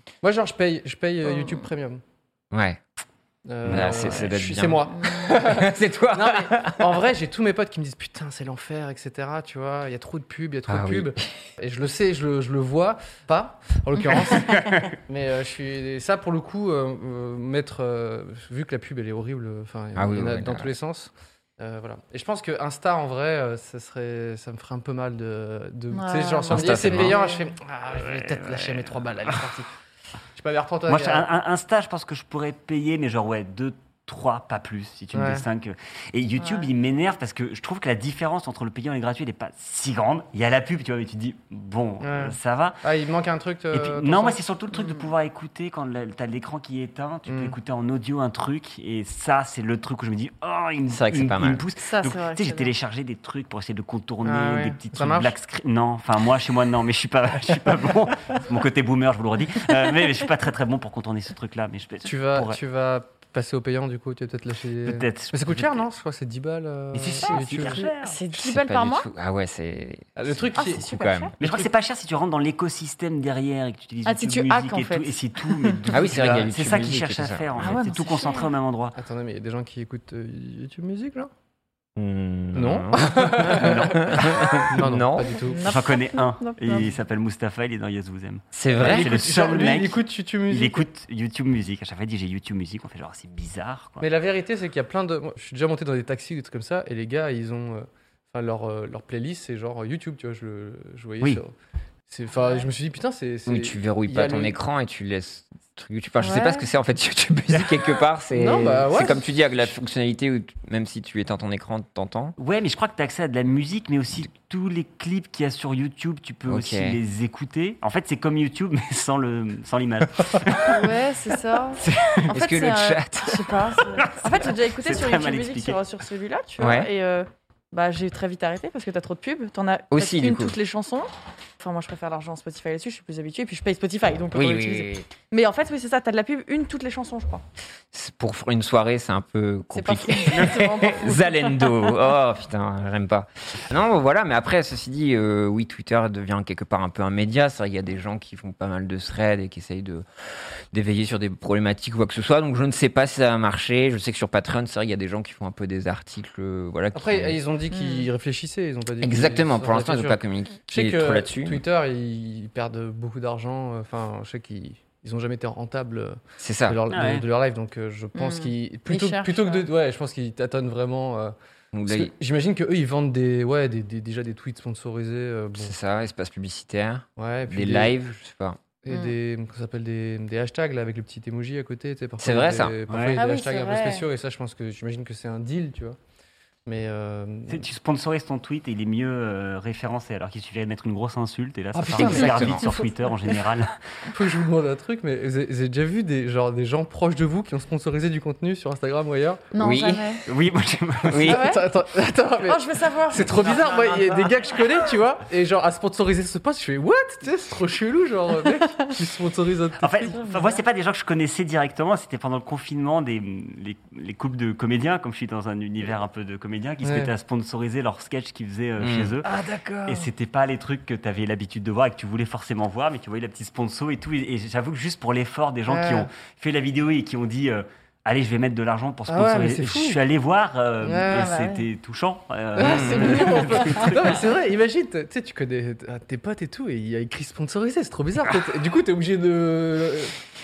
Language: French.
Moi, genre, je paye, je paye euh, Oh. YouTube Premium. Ouais. Euh, Là, Bah, c'est- ça doit être je suis- bien. c'est moi. c'est toi. Non, mais en vrai, j'ai tous mes potes qui me disent putain, c'est l'enfer, etc. Tu vois, il y a trop de pubs, il y a trop Ah de oui. pubs. Et je le sais, je le, je le vois, pas en l'occurrence. mais euh, je suis ça pour le coup, euh, euh, mettre euh, vu que la pub elle est horrible, enfin, Ah oui, il y en a oui, dans là. tous les sens. Euh, voilà. Et je pense que Insta en vrai, euh, ça serait, ça me ferait un peu mal de, de tu sais, Ouais, genre sur Insta, c'est c'est marrant. payant, je fais ah, je vais peut-être lâcher mes trois balles, allez, c'est parti. Je peux vers toi, toi. Moi, Pierre. je- un, un- un stage, je pense que je pourrais payer, mais genre, ouais, 2, 3, pas plus, si tu me Ouais. dis 5. Et YouTube, Ouais. il m'énerve parce que je trouve que la différence entre le payant et le gratuit, elle n'est pas si grande. Il y a la pub, tu vois, mais tu te dis, bon, Ouais. euh, ça va. Ah, il manque un truc. Et puis, euh, ton non, moi, sens c'est surtout le truc de Mm. pouvoir écouter quand le- t'as l'écran qui est éteint, tu Mm. peux écouter en audio un truc, et ça, c'est le truc où je me dis, oh, il me, C'est vrai que c'est il me- pas il mal. me pousse. ça, c'est Donc, vrai. tu sais, j'ai c'est bien. téléchargé des trucs pour essayer de contourner Ah ouais. des petits Ça trucs marche black screen. Non, enfin moi chez moi non, mais je suis pas, je suis pas bon. Mon côté boomer, je vous le redis. Euh, mais je suis pas très très bon pour contourner ce truc-là. Mais je peux- Tu vas, pourrais. tu vas passer au payant du coup, tu vas peut-être lâcher. euh. peut-être. Mais ça coûte cher, non Je crois que c'est 10 balles. Mais c'est euh, Ah, cher, c'est YouTube. hyper cher. C'est Ah, Je 10 sais balles pas par du mois tout. Ah ouais, c'est. Ah, le truc Ah, qui est- c'est Beaucoup super quand cher. même. Mais je crois que c'est pas cher si tu rentres dans l'écosystème derrière et que tu utilises Ah, si YouTube tu Music hack, en et fait. tout. Et si tout, mais d'où Ah oui, tu c'est vrai, il y a vas. YouTube Bah, C'est ça qu'ils Music et cherchent tout à ça. faire. hein. en Ah fait. ouais, mais c'est tout c'est concentré cher. au même endroit. Attendez, mais il y a des gens qui écoutent euh, YouTube Music là Mm, Non. Non. pas du tout. J'en connais un. N'importe. Et il s'appelle Mustapha. Il est dans Yes Vous Aime. C'est Ouais, vrai. c'est le seul Genre, lui, mec. il écoute YouTube Music. Il écoute YouTube Music. À chaque fois, il dit j'ai YouTube Music. On fait genre c'est bizarre. Quoi. Mais la vérité, c'est qu'il y a plein de. moi, je suis déjà monté dans des taxis, des trucs comme ça, et les gars, ils ont. euh, Enfin, leur, euh, leur playlist, c'est genre euh, YouTube, tu vois, je, le- je voyais Oui. sur- c'est- Enfin, je me suis dit, putain, c'est. c'est- Oui, tu verrouilles il y pas a ton le- écran et tu laisses. le truc YouTube. Enfin, je sais Ouais. pas ce que c'est en fait YouTube Music quelque part. C'est Non, bah ouais. c'est comme tu dis avec la fonctionnalité où tu- même si tu éteins ton écran, t'entends. Ouais, mais je crois que tu as accès à de la musique, mais aussi tous les clips qu'il y a sur YouTube, tu peux Ok. aussi les écouter. En fait, c'est comme YouTube, mais sans le sans l'image. Ouais, c'est ça. En Est-ce fait, que le c'est un- chat Je sais pas. c'est- En fait, j'ai déjà écouté c'est sur très YouTube mal Music expliqué. sur, sur celui-là, tu vois. Ouais. Et euh, bah, j'ai très vite arrêté parce que t'as trop de pubs. T'en as peut-être Aussi, du une coup. toutes les chansons. Enfin, moi, je préfère l'argent Spotify là-dessus. Je suis plus habituée. Puis je paye Spotify, donc on Oui, peut oui, l'utiliser. oui, oui. Mais en fait, oui, c'est ça. T'as de la pub une toutes les chansons, je crois. C'est- Pour une soirée, c'est un peu C'est pas compliqué. fou. C'est vraiment pas fou. Zalendo. Oh putain, j'aime pas. Non, voilà, mais après, ceci dit, euh, oui, Twitter devient quelque part un peu un média. C'est vrai, il y a des gens qui font pas mal de threads et qui essayent de d'éveiller sur des problématiques ou quoi que ce soit. Donc je ne sais pas si ça a marché. Je sais que sur Patreon, c'est vrai, il y a des gens qui font un peu des articles, euh, voilà. qui- Après, ils ont dit qu'ils réfléchissaient, ils ont pas dit. qu'ils- Exactement. sur Pour la l'instant, ils n'ont peinture. pas Je sais communiqué trop que là-dessus. Twitter, ils perdent beaucoup d'argent. Enfin, je sais qu'ils ils ont jamais été rentables euh, C'est ça. de, leur, de- Ah ouais. de leur live. Donc, euh, je pense Mm. qu'ils plutôt, cherchent, plutôt que de, ouais, je pense qu'ils tâtonnent vraiment. euh, Donc, parce là, que J'imagine que eux, ils vendent des, ouais, des, des- déjà des tweets sponsorisés, euh, bon, C'est ça, espace publicitaire, ouais, et puis des lives, je sais pas. et Mm. des, comment ça s'appelle des, des hashtags là avec le petit emoji à côté. tu sais, parfois, C'est il y a vrai, des- ça. Parfois, il y a Ouais. des Ah oui, hashtags c'est un peu vrai. spéciaux et ça, je pense que j'imagine que c'est un deal, tu vois. Mais euh, C'est- Tu sponsorises ton tweet et il est mieux euh, référencé, alors qu'il suffirait de mettre une grosse insulte et là, ça Ah, part putain, en super exactement. vite sur Twitter en général. faut que je vous demande un truc, mais vous avez, vous avez déjà vu des, genre, des gens proches de vous qui ont sponsorisé du contenu sur Instagram ou ailleurs Non, Oui. jamais. oui, moi, j'ai- Oui. Ah ouais Attends, attends, attends, mais Oh, je veux savoir. c'est trop bizarre. Moi, il y a des gars que je connais, tu vois, et genre à sponsoriser ce poste, je fais what Tu sais, C'est trop chelou, genre, euh, mec, tu sponsorises un de tes En fait, trucs. enfin, moi, c'est pas des gens que je connaissais directement. C'était pendant le confinement des les, les couples de comédiens, comme je suis dans un univers un peu de comédiens, qui se Ouais. mettaient à sponsoriser leurs sketchs qu'ils faisaient euh, Mm. chez eux. Ah d'accord. Et c'était pas les trucs que tu avais l'habitude de voir et que tu voulais forcément voir, mais tu voyais la petite sponsor et tout. Et, et j'avoue que juste pour l'effort des gens qui Ouais. ont fait la vidéo et qui ont dit. euh, Allez, je vais mettre de l'argent pour Ah ouais, mais sponsoriser. c'est je fou. suis allé voir euh, Ouais, et bah ouais. c'était touchant. Euh, Mmh. Ah, c'est mignon, en fait. Non, mais c'est vrai, imagine, t- tu sais, tu connais t- tes potes et tout, et il y a écrit sponsorisé, c'est trop bizarre. Toi, t- Du coup, t'es obligé de.